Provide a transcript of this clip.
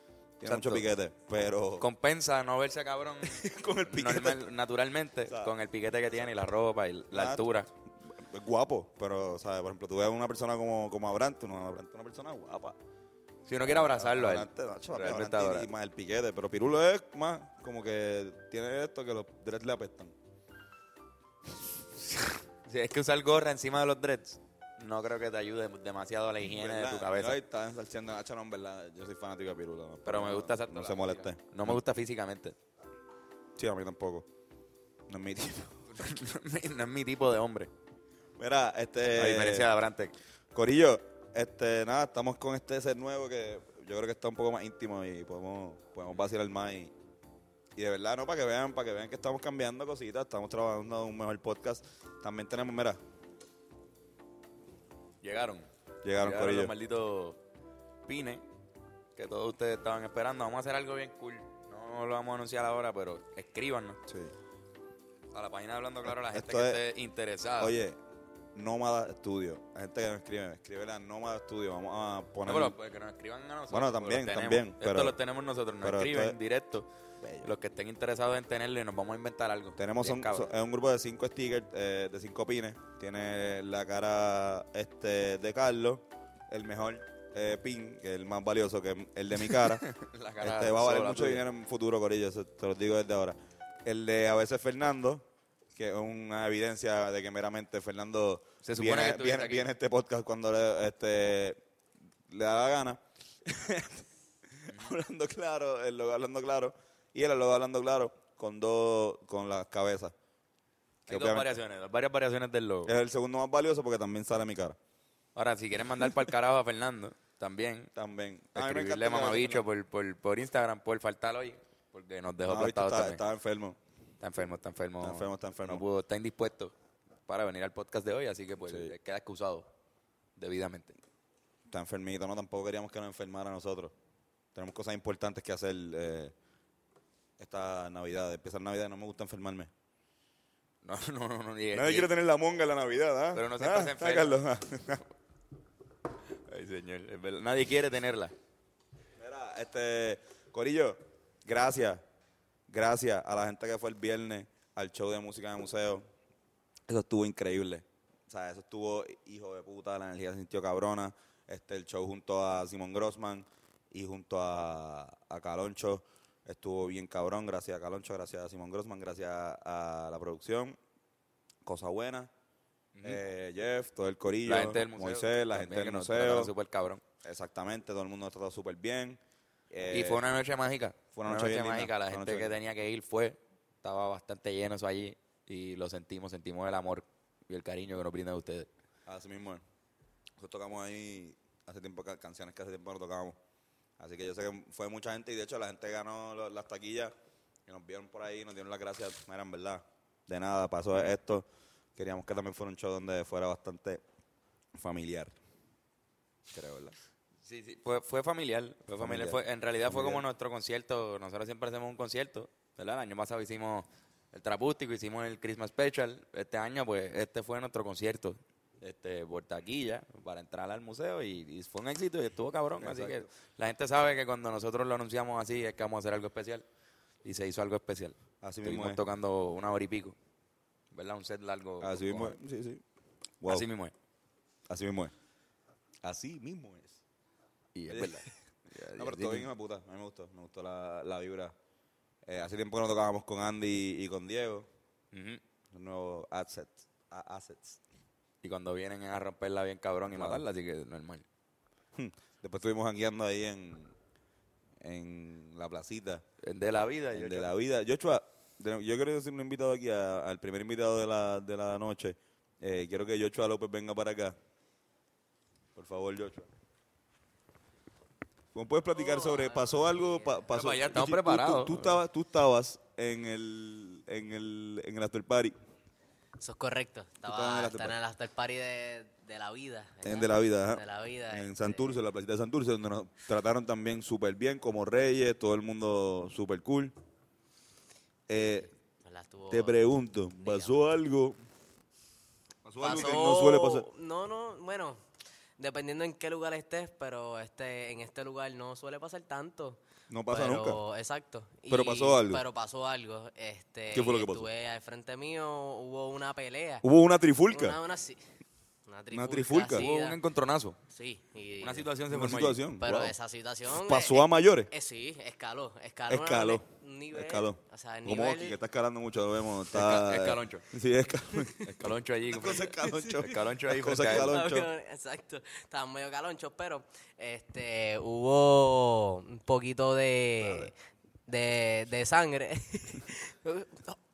Tiene Exacto. mucho piquete, pero... Compensa no verse cabrón Con el piquete. normal- naturalmente sea. con el piquete que tiene y la ropa y la Ah, altura. es guapo, pero, o sea, por ejemplo, tú ves a una persona como, como Abrante, no, Abrante es una persona guapa. Si uno quiere Ah, abrazarlo a él. Abrante, no, chaval, realmente Abrante adora. y más el piquete, pero Pirulo es más como que tiene esto que los dreads le apestan. Si es que usar gorra encima de los dreads, no creo que te ayude demasiado a la higiene ¿Verdad? de tu cabeza. Ahí está ensalciendo, Nacho, no, en verdad, yo soy fanático de Pirulo. no, pero me gusta no, esa- No se moleste. No me gusta físicamente. Sí, a mí tampoco. No es mi tipo. no es mi tipo de hombre. Mira, este... a diferencia de Abrante. Corillo, este, nada, estamos con este set nuevo que yo creo que está un poco más íntimo y podemos, podemos vacilar más y, y de verdad, no, para que vean, para que vean que estamos cambiando cositas, estamos trabajando en un mejor podcast. También tenemos, mira, Llegaron. llegaron, Llegaron los Corillo. malditos pines que todos ustedes estaban esperando. Vamos a hacer algo bien cool. No lo vamos a anunciar ahora, pero escríbanos. Sí. A la página de Hablando Claro, a la gente Esto que es- esté interesada. Oye, Nómada Studio. La gente que nos escribe, escribe la Nómada Studio. Vamos a No, poner. pero, pues, que nos escriban a nosotros. Bueno, porque también, los tenemos. también, Esto pero- lo tenemos nosotros. Nos pero esto escriben es- directo. Bello. Los que estén interesados en tenerlo y nos vamos a inventar algo. Tenemos Bien un, cabrón. so- es un grupo de cinco stickers, eh, de cinco pines. Tiene la cara este de Carlos, el mejor eh, pin, que es el más valioso, que es el de mi cara. La cara este va a valer sola mucho tuya. dinero en un futuro, Corillo, eso te lo digo desde ahora. El de a veces Fernando, que es una evidencia de que meramente Fernando Se supone que viene, estuviste viene- aquí. viene a este podcast cuando le, este, le da la gana. hablando claro, el logo hablando claro, y el logo hablando claro con dos, con las cabezas. Hay Que dos obviamente variaciones, dos varias variaciones del logo. es el segundo más valioso porque también sale mi cara. Ahora, si quieren mandar para el carajo a Fernando, también. También. A mí me Escribirle encanta que- mamabicho por, por, por Instagram, por faltar hoy, porque nos dejó Mamabicho aplastados está, también. está enfermo. Está enfermo, está enfermo. Está enfermo, está enfermo. No pudo, está indispuesto para venir al podcast de hoy, así que pues Sí. queda excusado debidamente. Está enfermito, no, tampoco queríamos que nos enfermara a nosotros. Tenemos cosas importantes que hacer eh, esta Navidad. Empieza la Navidad, no me gusta enfermarme. No, no, no, no. y- Nadie y- quiere tener la monga en la Navidad, ¿ah? Eh, Pero no siempre Ah, se ah, enferma. Carlos, ah. Ay, señor, es verdad, Nadie quiere tenerla. Mira, este, Corillo, gracias. Gracias a la gente que fue el viernes al show de música en el museo. Eso estuvo increíble. O sea, eso estuvo hijo de puta, la energía se sintió cabrona. Este, el show junto a Simón Grossman y junto a, a Caloncho estuvo bien cabrón. Gracias a Caloncho, gracias a Simón Grossman, gracias a, la producción. Cosa buena. Eh, Jeff, todo el corillo, La gente del museo. Moisés, también, la gente del que nos museo. trataron súper cabrón. Exactamente, todo el mundo nos trató súper bien. y Eh, fue una noche mágica. fue una noche bien linda, mágica. La fue una gente noche que bien tenía que ir fue. Estaba bastante lleno eso allí. Y lo sentimos, sentimos el amor y el cariño que nos brindan ustedes. Así mismo es. Nosotros tocamos ahí hace tiempo ca- canciones que hace tiempo no tocábamos. Así que yo sé que fue mucha gente y de hecho la gente ganó lo- las taquillas y nos vieron por ahí, nos dieron las gracias. Mira, en verdad, de nada, pasó esto. Queríamos que también fuera un show donde fuera bastante familiar. Creo, ¿verdad? Sí, sí, fue, fue familiar. Fue familiar. Familiar. Fue, en realidad fue como Familiar. nuestro concierto. Nosotros siempre hacemos un concierto, ¿verdad? El año pasado hicimos el Trapústico, hicimos el Christmas Special. Este año, pues, este fue nuestro concierto. Este, por taquilla, para entrar al museo y, y fue un éxito y estuvo cabrón. Así que la gente sabe que cuando nosotros lo anunciamos así es que vamos a hacer algo especial. Y se hizo algo especial. Así mismo Estuvimos es. tocando una hora y pico. ¿Verdad? Un set largo. Así mismo es. Sí, sí. Wow. Oh, Así mismo es. Así mismo es. Así mismo es. Y es Oye. verdad. No, pero todo bien, hijo de puta. A mí me gustó. Me gustó la, la vibra. Eh, hace tiempo que no tocábamos con Andy y con Diego. Ujú. Los nuevos assets. a- assets. Y cuando vienen es a romperla bien cabrón y Claro. matarla, así que normal. Después estuvimos jangueando ahí en, en la placita. El de la vida. El yo- de la vida. Joshua, de- yo quiero decirle un invitado aquí, a- al primer invitado de la, de la noche. Eh, quiero que Joshua López venga para acá. Por favor, Joshua. ¿Cómo puedes Oh, platicar sobre, pasó algo, Pa- pasó. para allá, estamos Tú- tú- preparados. Tú, estabas, tú estabas en el, en el, en el after party, Eso es correcto. estabas en el Estaba, after estaba en party. el after party de, de la vida. en ¿verdad? de la vida, ajá. De la vida. en este, Santurce, en la placita de Santurce, donde nos trataron también súper bien, como reyes, todo el mundo súper cool. Eh, ¿verdad? pues Estuvo- Te pregunto, ¿pasó algo? ¿Pasó, algo que no Pasó- suele pasar? No, no, bueno, dependiendo en qué lugar estés, pero este, en este lugar no suele pasar tanto. No pasa pero, nunca. Exacto. Pero pasó algo. Pero pasó algo. Este, ¿Qué fue lo y que pasó? Estuve al frente mío, hubo una pelea. Hubo una trifulca, Una, una, sí, una trifulca. trifulca. sí, Hubo da- un encontronazo. sí, y- Una situación se una formó allí. situación. Pero wow. esa situación... ¿Pasó eh, a mayores? eh, sí, escaló, escaló. a Escaló. un nivel- Escaló. O sea, el Como nivel... Oki, que está escalando mucho, lo vemos. Está, Esca- escaloncho. Sí, escaloncho. Escaloncho allí. cosa escaloncho. Escaloncho ahí. Las cosas frente a él. escaloncho. Estaban medio- Exacto, estaban medio calonchos, pero este hubo un poquito de de, de sangre.